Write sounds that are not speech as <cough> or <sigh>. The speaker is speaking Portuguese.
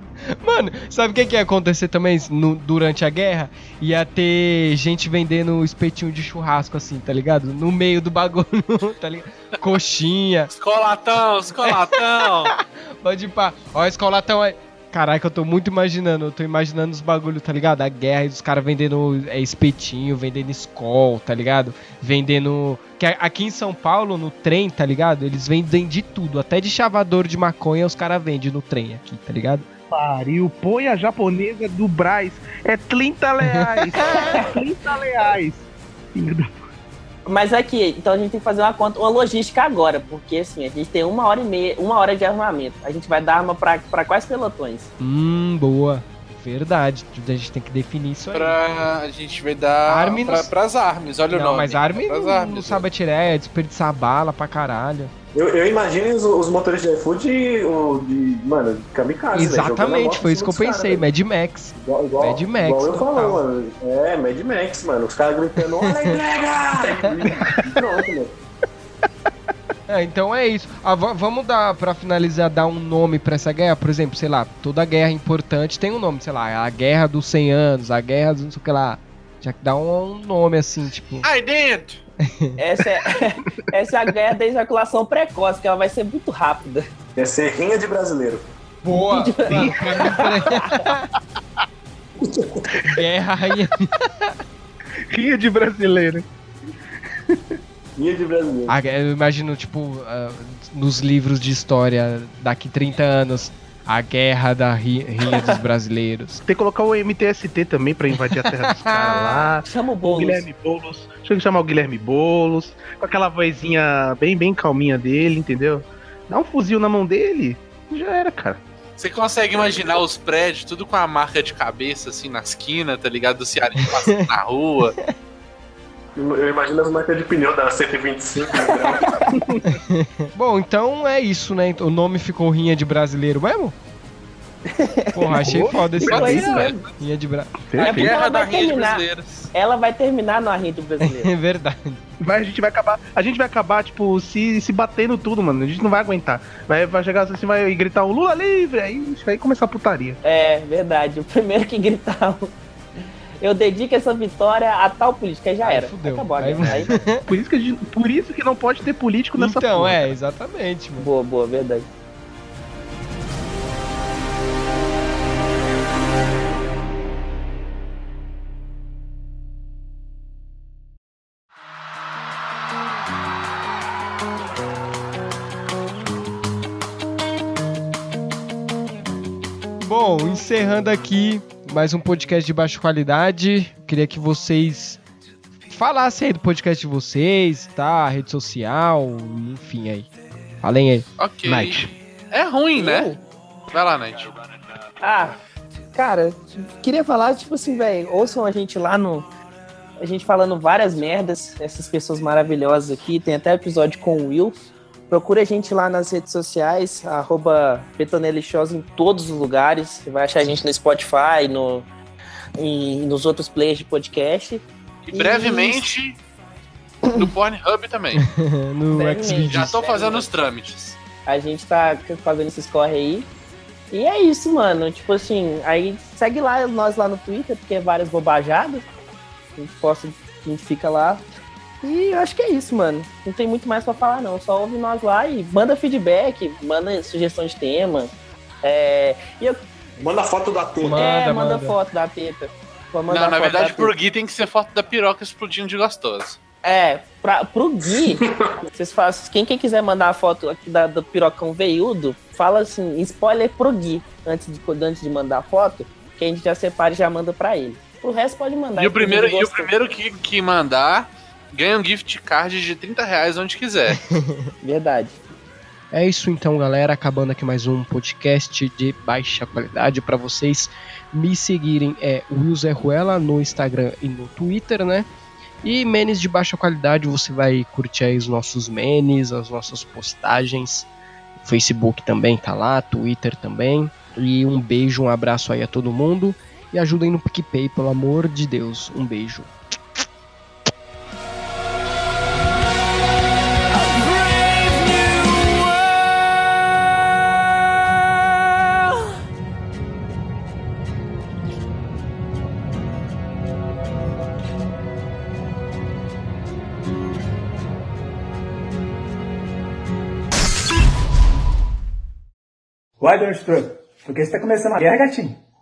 Mano, sabe o que, que ia acontecer também no- durante a guerra? Ia ter gente vendendo espetinho de churrasco, assim, tá ligado? No meio do bagulho, <laughs> tá ligado? Coxinha. Escolatão, escolatão. Pode ir pá. Ó, escolatão aí. Caraca, eu tô muito imaginando. Eu tô imaginando os bagulho, tá ligado? A guerra e os caras vendendo é, espetinho, vendendo escol, tá ligado? Vendendo. Que aqui em São Paulo, no trem, tá ligado? Eles vendem de tudo. Até de chavador de maconha os caras vendem no trem aqui, tá ligado? Pariu, põe a japonesa do Braz. É 30 reais. <laughs> É 30 reais. Filho da Mas aqui, então a gente tem que fazer uma conta, uma logística agora, porque assim, a gente tem uma hora e meia, uma hora de armamento. A gente vai dar arma pra quais pelotões? Hum, boa. Verdade. A gente tem que definir isso aí. pra, a gente vai dar Arme pra, nos- pras armas, olha o Não, nome. mas Armin Pras não, armas, não sabe atirar, é desperdiçar bala pra caralho. Eu, eu imagino os, os motores de iFood o de, mano, de kamikaze, a Exatamente, moto foi isso que eu pensei. caras, Mad Max. Igual, igual, Mad Max, igual eu total. falo, mano. É, Mad Max, mano. Os caras gritando, olha entrega! <laughs> E Pronto, mano. É, então é isso. Ah, va- vamos dar, pra finalizar, dar um nome pra essa guerra? Por exemplo, sei lá, toda guerra importante tem um nome, sei lá, a Guerra dos 100 Anos, a Guerra dos não sei o que lá. Já que dá um, um nome assim, tipo. Aí dentro. Essa é, <laughs> essa é a guerra da ejaculação precoce, que ela vai ser muito rápida. Ia ser rinha de brasileiro. Boa! Pare- <laughs> guerra rainha. Rinha de brasileiro. <laughs> Rinha de brasileiro. Ah, eu imagino, tipo, ah, nos livros de história, daqui 30 anos, a guerra da ri- rinha dos brasileiros. Tem que colocar o MTST também pra invadir a terra dos caras lá. <laughs> Chama o O Boulos. Guilherme Boulos. Deixa eu chamar o Guilherme Boulos. Com aquela vozinha bem, bem calminha dele, entendeu? Dá um fuzil na mão dele. Já era, cara. Você consegue imaginar os prédios, tudo com a marca de cabeça, assim, na esquina, tá ligado? Do Ceará passando na rua. <laughs> Eu imagino as marcas de pneu da 125. Né? <laughs> Bom, então é isso, né? O nome ficou Rinha de Brasileiro mesmo? Porra, achei foda esse nome, isso velho. mesmo. Rinha de Bra... É porque Guerra ela da vai Rinha de. Ela vai terminar no Arrinho brasileiro. <laughs> É verdade. Vai, a gente vai acabar. A gente vai acabar, tipo, se, se batendo tudo, mano. A gente não vai aguentar. Vai, vai chegar assim, vai gritar o Lula livre, aí a vai começar a putaria. É, verdade. O primeiro que gritar. Eu dedico essa vitória a tal política. Aí já Aí era. fudeu. Acabou a Aí- guerra. Aí, Por isso que, a gente- por isso que não pode ter político nessa Então, porra. é, exatamente, mano. boa, boa, verdade. Bom, encerrando aqui mais um podcast de baixa qualidade. Queria que vocês falassem aí do podcast de vocês, tá? Rede social, enfim aí. Falem aí. Ok. Night. É ruim, né? Vai lá, Night. Ah, cara, queria falar, tipo assim, velho, ouçam a gente lá no. A gente falando várias merdas, essas pessoas maravilhosas aqui. Tem até episódio com o Will. Procure a gente lá nas redes sociais, arroba Betonelixosa em todos os lugares. Você vai achar a gente no Spotify, no, e nos outros players de podcast. E brevemente no Pornhub também. <laughs> no. Xvideos. Já tô fazendo os trâmites. A gente tá fazendo esses corre aí. E é isso, mano. Tipo assim, aí segue lá nós lá no Twitter, porque é várias bobajadas. A gente posta, a gente fica lá. E eu acho que é isso, mano. Não tem muito mais pra falar, não. Só ouve nós lá e manda feedback, manda sugestão de tema. É, e eu, Manda foto da tela. Manda, é, manda, manda. foto da teta. Não, na verdade, da pro teta. Gui tem que ser foto da piroca explodindo de gostoso. É, pra, pro Gui, <laughs> vocês fazem. Quem, quem quiser mandar a foto aqui da, do pirocão veiudo, fala assim, spoiler pro Gui antes de, antes de mandar a foto, que a gente já separa e já manda pra ele. O resto pode mandar. E o primeiro, e o primeiro que, que mandar ganha um gift card de 30 reais onde quiser. <laughs> Verdade. É isso então, galera. Acabando aqui mais um podcast de baixa qualidade para vocês me seguirem é Will Zé Ruela no Instagram e no Twitter, né? E menes de baixa qualidade, você vai curtir aí os nossos menes, as nossas postagens. Facebook também tá lá, Twitter também. E um beijo, um abraço aí a todo mundo. E ajudem no PicPay, pelo amor de Deus. Um beijo. Vai, Dona Estrela, por que você tá começando a guerra, gatinho?